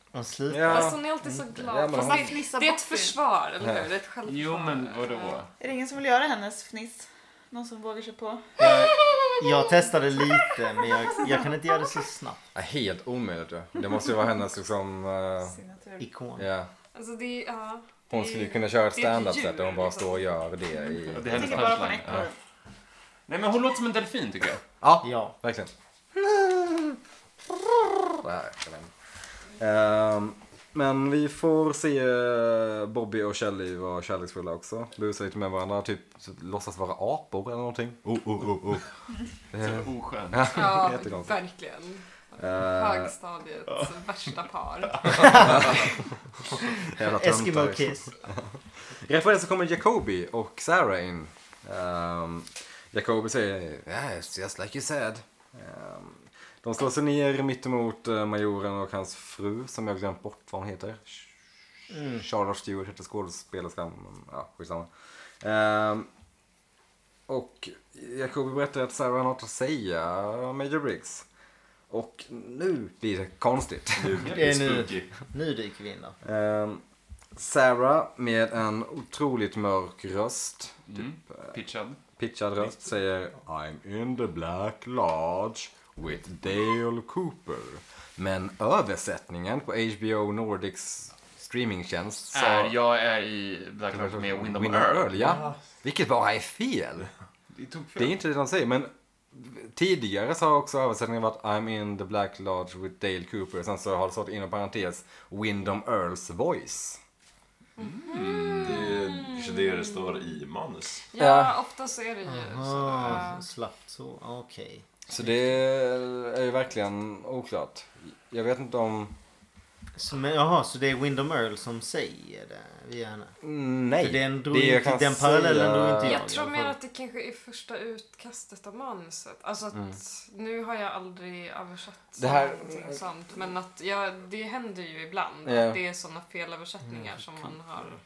De slutar. Ja. Fast hon är alltid så glad. Mm. Ja, men Fast hon- det, Fnissar det är ett bort det. försvar, eller hur? Det är ett självförsvar. Jo, men vadå? Ja. Är det ingen som vill göra hennes fniss? Någon som vågar sig på? Jag, jag testade lite men jag, jag kan inte göra det så snabbt. Ja, helt omöjligt ju. Det måste ju vara hennes liksom, eh, Signatur. Ikon. ja. Alltså det är, ja. Hon Det är- skulle kunna köra ett det är ett stand-up set där hon bara djur, liksom. står och gör det i... Det är Jag hennes tänker bara på en punchline. ekorre. Nej, men hon låter som en delfin tycker jag. Ja, Ja. verkligen. Det här, jag vet inte. Ehm, men vi får se eh, Bobby och Shelly vara kärleksfulla också. Busa lite med varandra, typ låtsas vara apor eller någonting. Oh, oh, oh, oh. Det- Så oskön. ja Jättekonstigt. verkligen. Eh, Högstadiets värsta par. jävla Eskimo töntar. liksom. kiss. I alla fall så kommer Jacobi och Sarah in. Um, Jacobi säger yeah, it's just like you said. Ehm, de slår sig ner mittemot eh, majoren och hans fru som jag glömt bort vad hon heter. Charlotte Stewart heter skådespelerskan. men, Ja, skitsamma. Ehm, och Jacobi berättar att Sarah har något att säga om Major Briggs. Och nu blir det konstigt. Det är nu, nu dyker vi in då. Ehm, Sarah med en otroligt mörk röst, Mm. Pitchad. pitchad röst, säger I'm in the Black Lodge with Dale Cooper. Men översättningen på HBO Nordics streamingtjänst sa... Är, jag är i Black Lodge med Windom Earl. ja. Vilket bara är fel. Det tog Det är fel. inte det de säger, men tidigare så har också översättningen varit I'm in the Black Lodge with Dale Cooper. Sen så har det stått inom parentes Windom Earls voice. Det är kanske det det står i manus. Ja, ofta så är det ju så. Ah, slappt så. Okej. Så det är ju verkligen oklart. Jag vet inte om... Så, men, jaha, så det är Windom Earl som säger det via henne? Nej. För den drog Det inte- jag kan den parallellen drog inte Jag i tror alla mer fall. att det kanske är första utkastet av manuset. Alltså att nu har jag aldrig översatt Mm. Det här- någonting sånt. Men att jag, det händer ju ibland. Ja. Mm. Att det är sådana felöversättningar som man har.